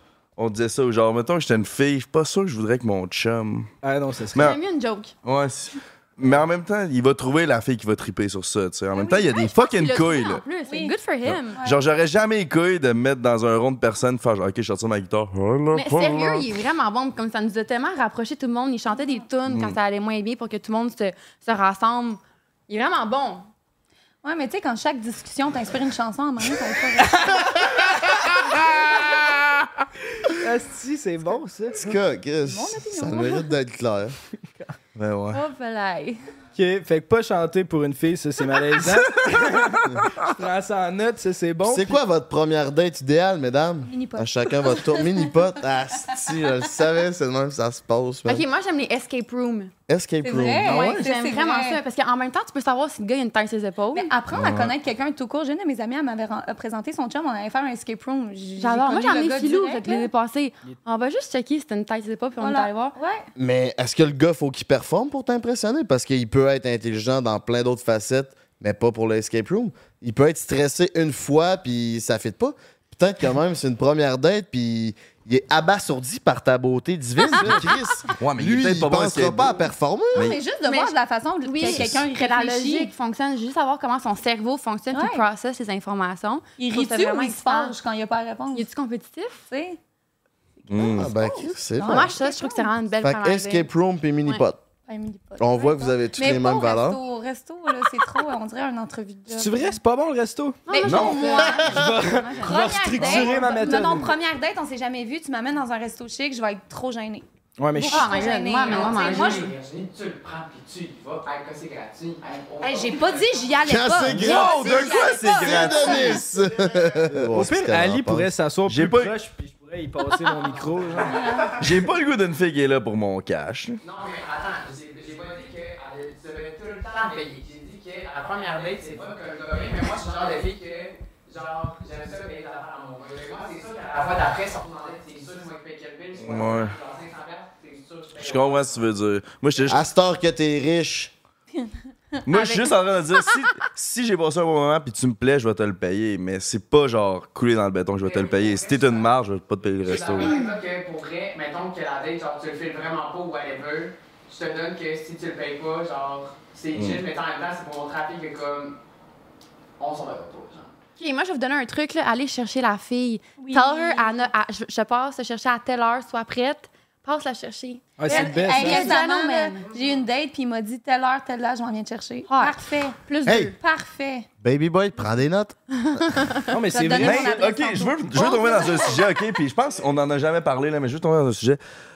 on disait ça, ou genre, mettons que j'étais une fille, je suis pas sûr que je voudrais que mon chum. Ah non, c'est ça. Mais, J'aime mieux une joke. ouais, c'est- mais en même temps, il va trouver la fille qui va triper sur ça, tu sais. En même temps, il y a des Il fucking l'a couilles, dit en là. plus, c'est Oui. Good for him. Genre, j'aurais jamais les couilles de me mettre dans un rond de personne, faire genre, ok, je sortir ma guitare. Mais sérieux, il est vraiment bon. Comme ça nous a tellement rapproché tout le monde. Il chantait des tunes Mm. quand ça allait moins bien pour que tout le monde se, se rassemble. Il est vraiment bon. Ouais, mais tu sais, quand chaque discussion t'inspire une chanson, à un moment donné, ça va être pas- Ah, si, c'est bon, ça. En tout cas, Chris, Mon opinion. ça mérite d'être clair. Ben ouais. Hop là. Ok, fait que pas chanter pour une fille, ça c'est malaisant. je prends ça en note, ça c'est bon. C'est quoi votre première date idéale, mesdames? Mini-pot. À chacun votre tour. Mini-pot. Ah, si, je le savais, c'est le même que ça se passe. man. Ok, moi j'aime les escape rooms. Escape C'est room. vrai? Ouais, Ah ouais, c'est- j'aime c'est vraiment vrai. Ben, ça. Parce qu'en même temps, tu peux savoir si le gars il a une tête sur ses épaules. Mais apprendre à connaître quelqu'un tout court. J'ai une de mes amies, elle m'avait ren- euh, présenté son chum, on allait faire un escape room. J'ai- J'adore. j'ai connu Moi j'en le ai gars filou, direct, fait que là. l'année passée. On va juste checker si t'as une tête sur ses épaules, puis on Voilà. va aller voir. Ouais. Mais est-ce que le gars, faut qu'il performe pour t'impressionner? Parce qu'il peut être intelligent dans plein d'autres facettes, mais pas pour l'escape room. Il peut être stressé une fois, puis ça fit pas. Peut-être quand même, c'est une première date, puis il est abasourdi par ta beauté divine, là, Chris. Ouais, Ah, mais il est Lui, peut-être il pas bon à pensera skateboard. pas à performer. C'est juste de Mais voir je- de la façon dont Oui, quelqu'un y que la réfléchit. logique fonctionne, juste savoir comment son cerveau fonctionne puis Ouais. Mm. processe les informations. Il Je trouve ça rit-tu vraiment ou il se excitant. fâche quand il n'y a pas à répondre? Il est-tu compétitif? Tu sais? Mm. Ah, ben, Chris, c'est vrai. Moi, ça, je trouve que c'est vraiment une belle Fait première que escape room puis mini pot. Ben, Pas un mini-pot. On voit que vous avez toutes Mais les pas mêmes au valeurs. Resto, au resto, là, c'est trop, on dirait une entrevue de job. C'est vrai, c'est pas bon le resto. date. Non, moi, j'aime ça. Moi, j'aime ça. Première restructurer date, ma méthode. Non, non, première date, on s'est jamais vu. Tu m'amènes dans un resto chic, je vais être trop gênée. Ouais, mais je- Ah, my God, Gênée, moi, mais là, moi, tu sais, manger. moi, Tu le prends puis tu y vas. Hey, que c'est gratuit. Hey, on- Hey, j'ai pas dit j'y allais Quand pas. c'est J'ai grave, dit, de j'y quoi allais c'est pas. grave? Au pire, Ali pourrait s'asseoir J'ai plus pas- proche, puis je pourrais y passer mon micro. genre. J'ai pas le goût d'une fille qui est là pour mon cash. Non, mais attends, j'ai j'ai pas dit qu'elle devait tout le temps payer. J'ai dit que à la première date, c'est pas que le gars paye, mais moi, je suis le genre de fille que, genre, j'aime ça payer des affaires à mon gars. Moi, c'est sûr qu'à la fois d'après, si on me demandait, c'est sûr que moi, je paye quel bill, je paye Ouais. 500 c'est sûr que je paye. Je comprends ce que tu veux dire. Moi, j'étais juste- À cette heure que t'es riche, moi, je suis juste en train de dire si, si j'ai passé un bon moment puis tu me plais, je vais te le payer. Mais c'est pas genre couler dans le béton que je vais te le payer. Si t'es une marge, je vais pas te payer le C'est resto. la même chose que pour vrai, mettons que la date, genre, tu le files vraiment pas ou whatever, je te donne que si tu le payes pas, genre, c'est Hmm. chill, mais en même temps, c'est pour montrer à la fille que comme, on s'en va pas, genre. OK, moi, je vais vous donner un truc. Là. Allez chercher la fille. Tell her, à no- à- je, je passe la chercher à telle heure, sois prête. Passe la chercher. Ouais, c'est le best. Hey, hein. récemment, Récemment, là, j'ai eu une date, puis il m'a dit telle heure, telle heure, je m'en viens te chercher. Parfait. Plus Hey. deux. Parfait. baby boy, prends des notes. Non, mais Je vais c'est te donner vrai. Mais, mon Ben, adresse ok, je veux, tantôt. je veux tomber dans un sujet, ok, puis je pense on en a jamais parlé, là, mais je veux tomber dans un sujet.